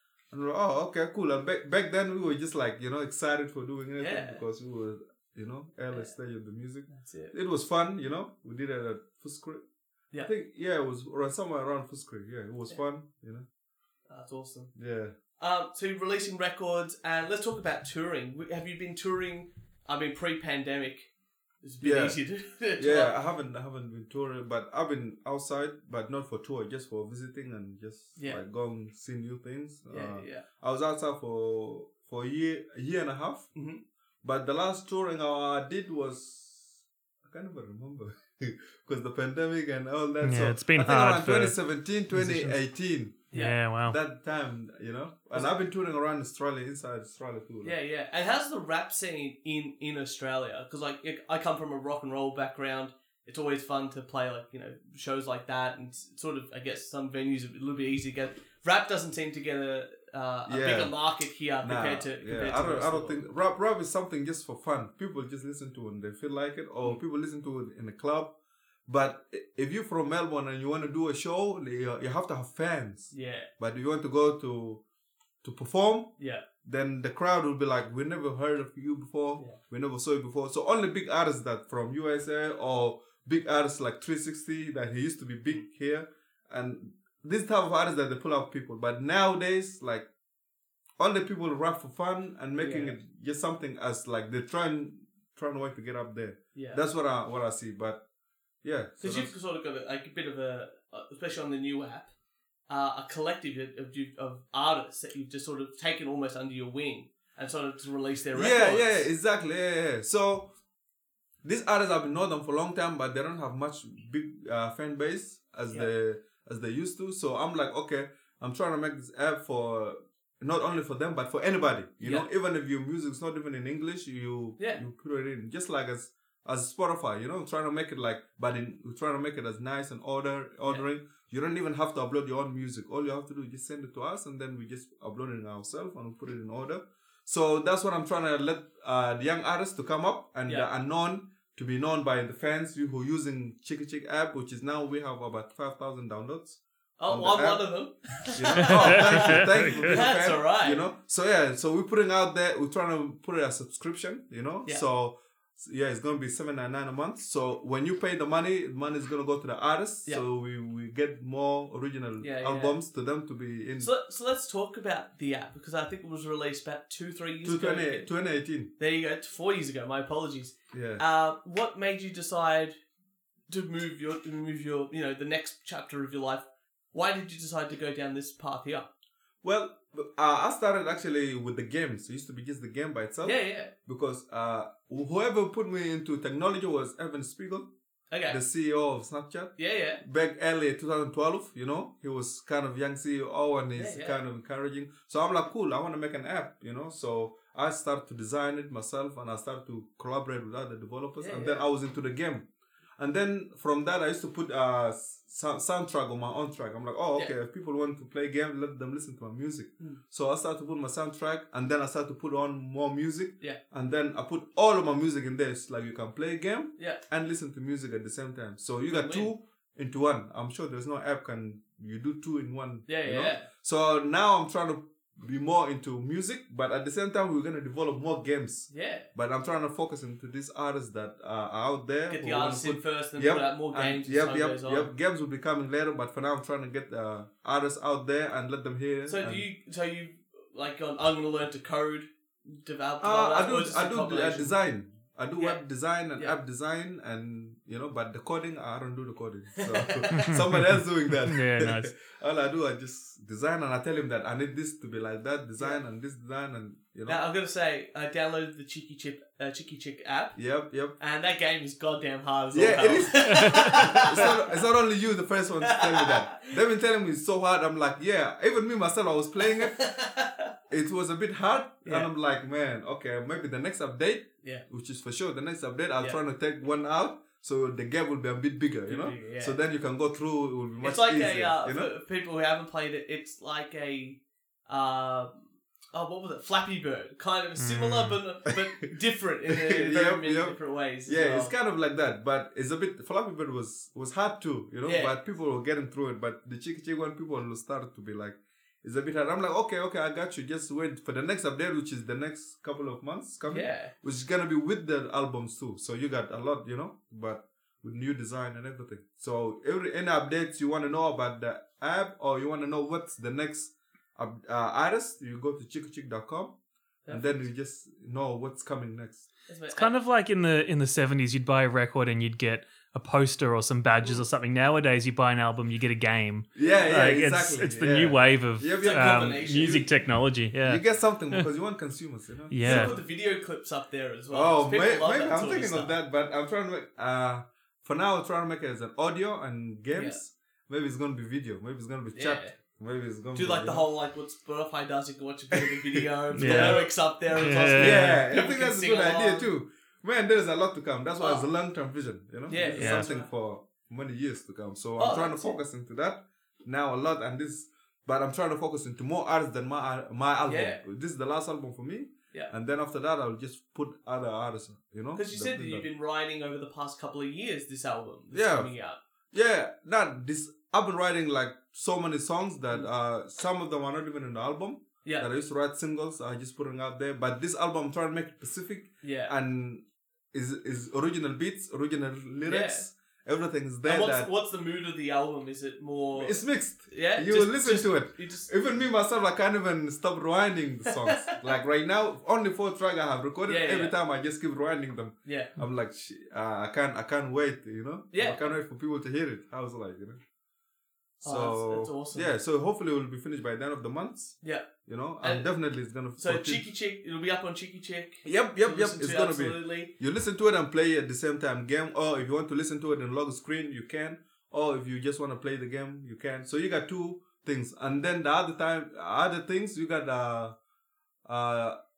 And we're like, oh okay, cool. And back back then we were just like, you know, excited for doing it Yeah. because we were, you know, early stage of the music. That's it. It was fun, you know. We did it at Foots Creek. Yeah. I think yeah, it was around somewhere around Foots Creek. Yeah, it was Yeah. fun, you know. That's awesome. Yeah. Um, so you're releasing records, and let's talk about touring. W- Have you been touring? I mean, pre-pandemic, it's been Yeah. easy to. to Yeah, I haven't I haven't been touring, but I've been outside, but not for tour, just for visiting and just Yeah. like going see new things. yeah, Uh, yeah. I was outside for for a year, a year and a half. Mhm. But the last touring I did was I can't even remember because the pandemic and all that. Yeah, so it's been I think hard around for 2017, 2018. Yeah, wow. That time, you know, Was and I've been touring around Australia, inside Australia too. like- Yeah, yeah. And how's the rap scene in in Australia? Because like it- I come from a rock and roll background. It's always fun to play like you know shows like that, and s- sort of I guess some venues are a little bit easy to get. Rap doesn't seem to get a uh, a Yeah. bigger market here Nah, compared to compared yeah, I to don't, the I don't rest of the think world. rap, rap is something just for fun. People just listen to it when they feel like it, Mm. or people listen to it in a club. But i- if you're from Melbourne and you want to do a show, you you have to have fans. Yeah, But if you want to go to to perform, yeah, then the crowd will be like, "We never heard of you before. Yeah. We never saw you before." So only big artists that from USA or big artists like 360 that he used to be big Mm. here, and this type of artists that they pull out people. But nowadays, like all the people rap for fun and making Yeah. it just something as like they're trying trying way to get up there. Yeah. That's what I what I see. But yeah, so Because that's- you've sort of got a, like a bit of a, uh, especially on the new app, uh, a collective of, of you- of artists that you've just sort of taken almost under your wing and sort of just released their records. yeah, yeah, exactly. Yeah, yeah, yeah. So these artists have been known them for a long time, but they don't have much big uh, fan base as Yeah. they as they used to. So I'm like, okay, I'm trying to make this app for not only for them but for anybody. You know, even if your music's not even in English, you Yeah. you put it in just like as as Spotify. You know, trying to make it like, but in trying to make it as nice and order ordering. You don't even have to upload your own music. All you have to do is just send it to us, and then we just upload it ourselves and we put it in order. So that's what I'm trying to let uh, the young artists to come up and Yeah. the unknown to be known by the fans who are using Chicky Chick app, which is now we have about five thousand downloads. Oh, On the well, I'm app. one of them. You know? oh, thank you, thank you. for being a That's fan, alright. You know, so yeah, so we're putting out there. We're trying to put it as subscription. You know, Yeah. so yeah, it's gonna be seven ninety nine a month. So when you pay the money, the money is gonna go to the artists. Yeah. So we we get more original Yeah, yeah, albums to them to be in. So, so let's talk about the app because I think it was released about two, three years ago. 2018. 2018. There you go, four years ago. My apologies. Yeah. Uh, what made you decide to move your to move your you know the next chapter of your life? Why did you decide to go down this path here? Well, uh, I started actually with the games. It used to be just the game by itself. Yeah, yeah. Because uh, whoever put me into technology was Evan Spiegel, Okay. the CEO of Snapchat. yeah, yeah. Back early 2012, you know, he was kind of young CEO and he's Yeah, yeah. kind of encouraging. So I'm like, cool, I want to make an app, you know. So I started to design it myself and I started to collaborate with other developers. Yeah, and yeah. then I was into the game. And then from that, I used to put uh, s- sound- soundtrack on my own track. I'm like, oh, Yeah. okay, if people want to play game, let them listen to my music. Mm. So I started to put my soundtrack and then I started to put on more music. Yeah. And then I put all of my music in there. It's like you can play a game Yeah. and listen to music at the same time. So you Good got win. two into one. I'm sure there's no app can you do two in one. Yeah, you yeah, know? yeah. So now I'm trying to be more into music, but at the same time we're gonna develop more games. Yeah. But I'm trying to focus into these artists that are out there. Get who the wanna artists in put- first and Yep, put out more and games as yep, time yep, goes on. yep. Games will be coming later, but for now I'm trying to get uh, artists out there and let them hear. So and- do you? So you like gone, I'm going to learn to code, develop. develop Uh, I that, or do. just I a do uh, combination? design. I do Yeah. web design and Yeah. app design, and you know, but the coding I don't do the coding. So somebody else doing that. Yeah, nice. All I do I just design, and I tell him that I need this to be like that design and this design, and you know. Now I'm gonna say I downloaded the Cheeky Chip uh, Cheeky Chick app, Yep, yep. and that game is goddamn hard as all Yeah, it hell. is. it's, not, it's not only you, the first one to tell me that. They've been telling me it's so hard. I'm like, yeah. Even me myself, I was playing it. It was a bit hard, and Yeah. I'm like, man, okay, maybe the next update, Yeah. which is for sure the next update, I'll Yeah. try to take one out, so the gap will be a bit bigger, you Bit know. bigger, yeah. So then you can go through. It will be much it's like easier, a uh, you know. for people who haven't played it. It's like a. Uh, Oh, what was it? Flappy Bird, kind of similar Mm. but but different in a, very Yep, many yep. different ways. as Yeah, well. it's kind of like that, but it's a bit floppy. Bird was was hard too, you know. Yeah. But people were getting through it. But the chick chick one, people will start to be like, it's a bit hard. I'm like, okay, okay, I got you. Just wait for the next update, which is the next couple of months coming, yeah, which is gonna be with the albums too. So you got a lot, you know, but with new design and everything. So every any updates you want to know about the app or you want to know what's the next up- uh, artist, you go to chickchick.com and then you just know what's coming next. It's kind of like in the in the seventies, you'd buy a record and you'd get a poster or some badges or something. Nowadays, you buy an album, you get a game. Yeah, yeah, Like, exactly. It's, it's the yeah. new wave of Yeah, yeah, um, combination. music technology. Yeah, You get something because you want consumers, you know. yeah. put the video clips up there as well. Oh, 'cause may, people love maybe that I'm sort thinking stuff. of that, but I'm trying to make. Uh, for now, I'm trying to make it as an audio and games. Maybe it's gonna be video. Maybe it's gonna be chat. Yeah. Maybe it's gonna Do be, like you the know. whole like what Spotify does. You can watch a bit of a video, put Yeah. the lyrics up there. as well. Yeah. Yeah, People I think can that's a sing good idea along. too. Man, there's a lot to come. That's why it's a Oh. long-term vision. You know, Yeah, This is yeah. something for many years to come. So Oh, I'm trying to that's it. focus into that now a lot, and this. But I'm trying to focus into more artists than my my album. Yeah. This is the last album for me. Yeah. And then after that, I'll just put other artists. You know, Because you said that did you've been writing over the past couple of years. This album that's Yeah. coming out. Yeah, not this. I've been writing like so many songs that uh some of them are not even in the album. Mm-hmm. Yeah, That I used to write singles. I just putting out there. But this album, I'm trying to make it specific yeah, and is is original beats, original lyrics, Everything's there. And what's, that- what's the mood of the album? Is it more? it's mixed. yeah, you just- will listen just- to it. You just Even me myself, I can't even stop rewinding the songs. like right now, only four track I have recorded. Yeah, yeah, Every yeah. time I just keep rewinding them. yeah. I'm like, "Sh- uh, I can't, I can't wait. You know, Yeah. I can't wait for people to hear it. I was like, you know. So Oh, that's- that's awesome. yeah, so hopefully we'll be finished by the end of the month. Yeah. You know, and, And- definitely it's gonna. So continue. cheeky chick, it'll be up on cheeky chick. Yep, yep, You'll yep. listen It's to it, gonna be. absolutely. You listen to it and play at the same time game, or if you want to listen to it in log screen, you can. Or if you just want to play the game, you can. So you got two things, and then the other time, other things you got uh, uh,